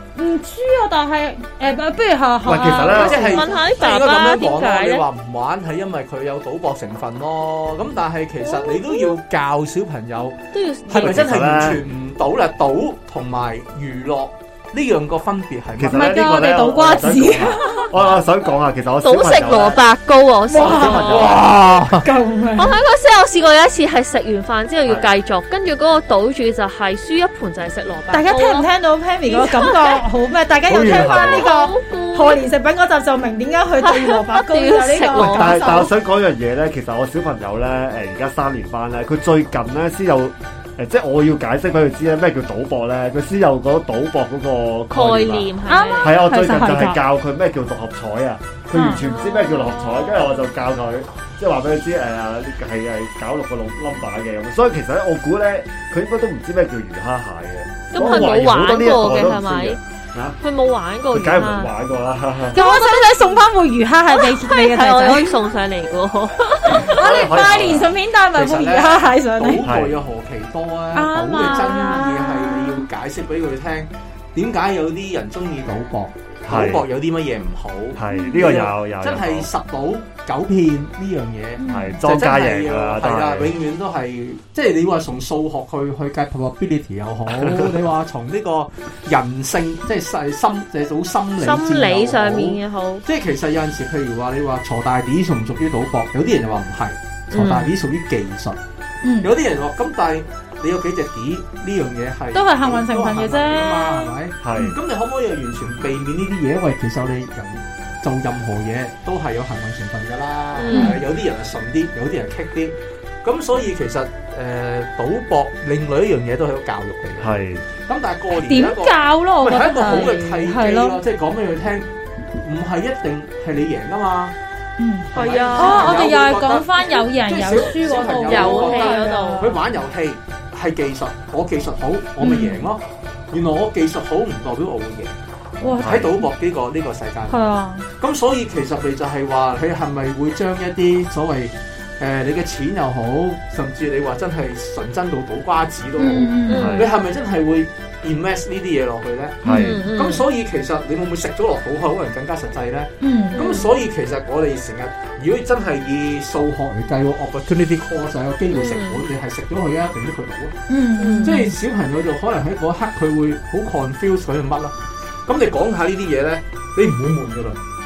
唔知啊，但係誒，不如啊下喂其實下咧即係問下啲即係爸應該咁爸樣講點啦，解你咧？話唔玩係因為佢有賭博成分咯。咁但係其實你都要教小朋友都要係咪真係完全唔賭啦？賭同埋娛樂呢樣個分別係其乜實？咧唔係呢㗎個咧，我哋倒瓜子我想講啊我我想講啊，其實我倒食蘿蘿蔔糕啊！我試小過朋友哇！夠咩我？喺嗰時我試過有一次係食完飯之後要繼續，跟住嗰個賭注就係輸一盤就係食蘿蔔糕咯。大家聽唔聽到 Pammy 嗰個感覺好咩？大家要聽翻呢個賀年食品嗰集就明點解佢對蘿 蔔糕有呢個但係但感係我受。想講一樣嘢咧，其實我小朋友咧，誒而家三年班咧，佢最近咧先有誒、即係我要解釋俾佢知咧咩叫賭博咧，佢先有嗰賭博嗰個概概念念啊。係啱啊係啊，我最近就其實係係㗎教佢咩叫六合彩啊，佢完全唔知咩叫六合彩，跟住我就教佢，即係話俾佢知誒係係搞六個六 number 嘅咁，所以其實咧我估咧佢應該都唔知咩叫魚蝦蟹嘅，咁我佢懷疑冇好玩多過呢一代都唔嘅係知咪嘅，？啊佢冇玩過佢魚梗係冇蝦，玩過啦。 咁我使唔使送翻個魚蝦 蟹俾你嘅係仔我仔可？以送上嚟嘅喎。我哋拜年順便帶埋副魚蝦蟹上賭嚟。佢又何其多啊！啱賭嘅真意係啊你要解釋俾佢聽，點解有啲人中意賭博，係賭博有啲乜嘢唔好？係呢個有有真係有十賭九騙呢樣嘢。係莊家贏㗎啦，嗯係啊啦，都永係遠都係，即係你話從數學去去計 probability 又 好，你話從呢個人性，即係細心，即係好心理心戰又好理上面嘅好，即係其實有陣時，譬如話你話鋤大 D 屬唔屬於賭博，有啲人就話唔係，鋤大 D 屬於技術，嗯，有啲人話咁，但係你有幾隻 D 呢樣嘢係都係幸運成分嘅啫都係幸運㗎嘛係啊咪？係嗯咁你可唔可以完全避免呢啲嘢？因為其實我哋人做任何嘢都係有幸運成分㗎啦，嗯係有啲人係順啲，有啲人係棘啲。咁所以其實誒、呃、賭博另外一樣嘢都係一個教育嚟嘅。係咁但係過年有點一個教咯？我覺得咪係一個好係。嘅契機係咯咯，即係講俾佢聽，唔係一定係你贏㗎嘛。嗯。係咪係啊哦，我哋又係講翻有贏有輸嗰度，遊戲啊嗰度佢玩遊戲係技術，我技術好，我嗯咪贏咯。原來我技術好唔代表我會贏。哇，喺賭博呢、個呢、個世界。係啊，咁所以其實你就係話，你係咪會將一啲所謂誒、呃你嘅錢又好，甚至你話真係純真到賭瓜子都好，嗯你係咪真係會 invest 呢啲嘢落去咧？係嗯咁、所以其實你會唔會食咗落肚可能更加實際咧？嗯咁所以其實我哋成日，如果真係以數學嚟計個 opportunity cost 係個機會成本，你係食咗佢啊，定咗佢冇啊？嗯即係小朋友就可能喺嗰一刻佢會好 confuse 佢係乜啦。咁你講下呢啲嘢咧，你唔會悶噶啦。